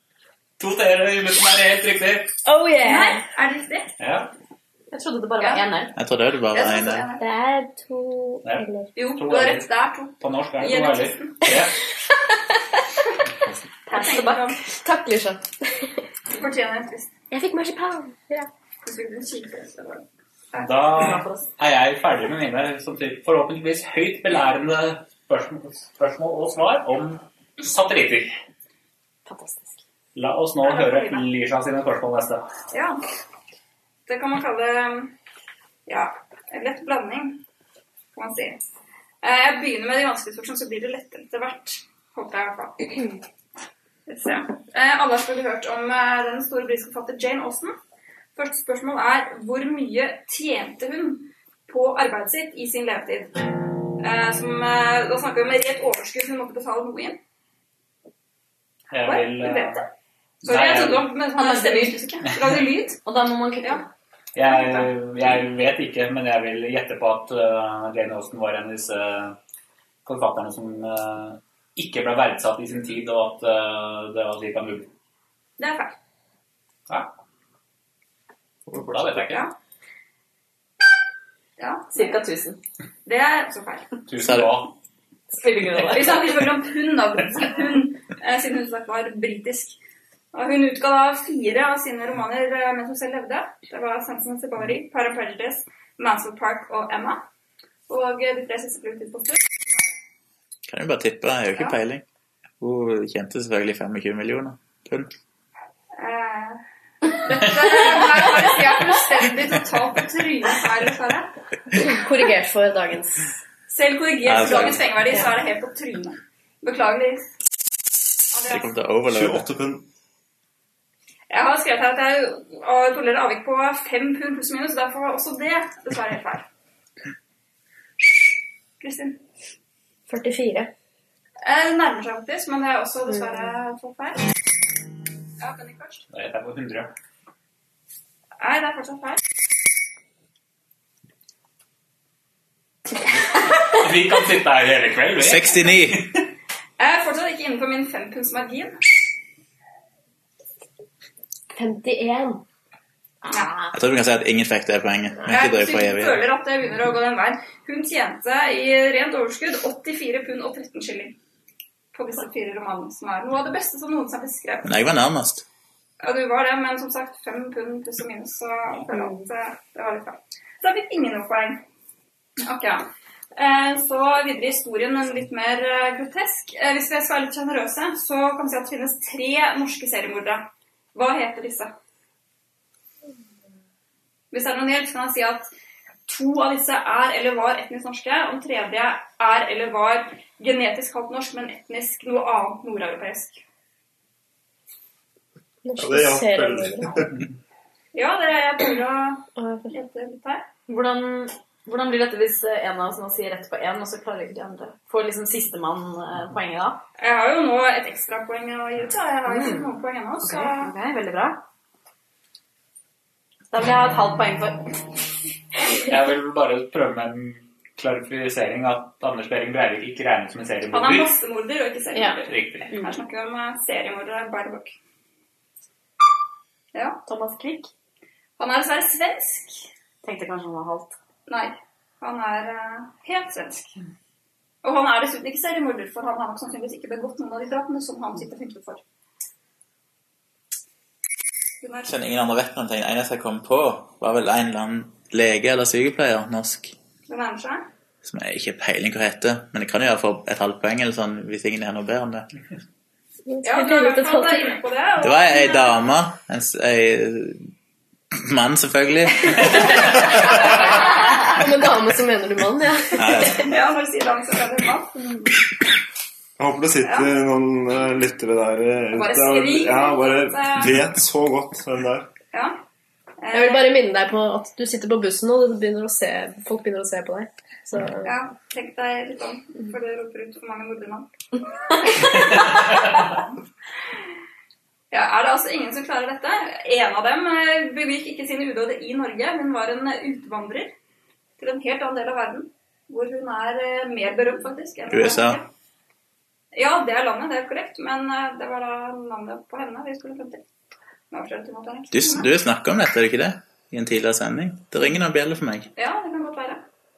To t-er i midten er helt riktig. Oh Nei, er det riktig? Ja. Jeg trodde det bare var én her Jeg trodde det bare var én en det er Det to Ja. eller Jo, To du har rett. Det er to. På norsk er det to Gjennom Ja. Takk, Lisha. Fortjener en twist. Jeg fikk marsipan. Ja. Da er jeg ferdig med mine som forhåpentligvis høyt belærende spørsmål, spørsmål og svar om satellitter. Fantastisk. La oss nå høre Lisha sine spørsmål neste. Ja. Det kan man kalle ja, en lett blanding, kan man si. Eh, Jeg begynner med de vanskelige spørsmålene, så blir det lettere etter hvert. Håper jeg i hvert fall. Vi. Eh, Alle har selvfølgelig hørt om eh, den store britiske forfatter Jane Austen. Første spørsmål er hvor mye tjente hun på arbeidet sitt i sin levetid? Eh, Som, eh, da snakker vi om rett overskudd hun måtte betale noe inn. Jeg vil du eh, vet det. Sorry, Nei, jeg trodde det var men han er stemmemusikk. Lagde lyd. Og da må man kutte. Ja. Jeg, jeg vet ikke, men jeg vil gjette på at uh, Jane Austen var en av disse forfatterne som eh, ikke ble verdsatt i sin tid, og at uh, det var slik han mulig. Det er feil. Ja. Da vet jeg ikke. Ja. Ja, Cirka 1000. det er også feil. Tusen hva? Spiller ingen rolle. Vi snakker selvfølgelig om pund, da, Hun, eh, siden hun snakket var britisk. Og hun utga da fire av sine romaner eh, mens hun selv levde. Det var Sense Separi', 'Paraprejudice', Prejudice, Mansfield Park og Emma. Og de tre siste ble utgitt på slutt. Kan jo bare tippe, jeg har jo ikke Ja. peiling. Hun tjente selvfølgelig 25 millioner pund. Eh, Dette her sier jeg fullstendig totalt på trynet her, dessverre. Korrigert for dagens Selv korrigert for dagens pengeverdi, så er det helt på trynet. Beklager. De Andreas. kommer til å overleve. 28 pund. Jeg har skrevet her at jeg tolererer avvik på fem pund pluss minus, derfor var også det dessverre helt feil. Kristin. 44. Eh, Det nærmer seg faktisk, men det er også dessverre for feil. Ja, Benny først. Nei, det er på 100. Nei, det er fortsatt feil. Vi kan sitte her hele kveld, vi. 69! Jeg er fortsatt ikke innenfor min fempundsmargin. 51. Jeg tror vi kan si at ingen fikk det poenget. Jeg føler at det begynner å gå den veien. Hun tjente i rent overskudd 84 pund og 13 skilling på disse fire romanene, som er noe av det beste som noensinne er blitt skrevet. Jeg var nærmest. Ja, du var det, men som sagt, fem pund pluss og minus, så jeg føler at det var litt feil. Så da fikk ingen noe poeng. Ok. Eh, Så videre i historien, men litt mer eh, grotesk. Eh, Hvis vi skal være litt sjenerøse, så kan vi si at det finnes tre norske seriemordere. Hva heter disse? Hvis det er noen hjelp, så kan jeg si at to av disse er eller var etnisk norske, og den tredje er eller var genetisk halvt norsk, men etnisk noe annet nordeuropeisk. Ja, det er seriemordere. Ja, det er jeg prøver å hjelpe litt her. Hvordan, hvordan blir dette hvis en av oss nå sier rett på én, og så klarer ikke de andre? Får liksom sistemann eh, poenget da? Jeg har jo nå et ekstrapoeng å gi ut. Jeg har ikke noen poeng ennå, så Ok, veldig bra. Da vil jeg ha et halvt poeng for Jeg vil bare prøve med en klarifisering at Anders Behring Breivik ikke regnes som en seriemorder. han er massemorder og ikke seriemorder. Riktig. Her snakker vi om eh, seriemordere by the book. Ja. Thomas Quick. Han er dessverre svensk. Tenkte kanskje han var halvt. Nei, han er uh, helt svensk. Og han er dessuten ikke seriemorder, for han har nok sannsynligvis ikke begått noen av de drapene som han sitter fengslet for. Gunnar? Kjenner ingen andre vet noen ting. Det eneste jeg kom på, var vel en eller annen lege eller sykepleier, norsk, Det er det som jeg ikke har peiling hva heter. Men jeg kan jo gjøre for et halvt poeng eller sånn, hvis ingen er noe bedre enn det. Ja, du kan hvert inne på det. og- Det var ei dame, en, ei mann selvfølgelig. Med dame så mener du mann, ja. Ja, når du sier dame, så mener du mann. Jeg håper det sitter noen uh, lyttere der eh, Bare ute og skrik ja, bare eh. vet så godt hvem det er. Ja. Jeg vil bare minne deg på at du sitter på bussen, og begynner å se, folk begynner å se på deg. Så Ja, tenk deg litt om, for det roper ut for mange nordmenn. ja, er det altså ingen som klarer dette? En av dem eh, begikk ikke sine udåder i Norge, men var en utvandrer til en helt annen del av verden, hvor hun er mer berømt, faktisk. enn USA. Ja, det er landet, det er korrekt, men eh, det var da navnet på henne vi skulle frem til. Du, du snakka om dette, er det ikke det? I en tidligere sending. Det ringer noen bjeller for meg. Ja, det kan godt være.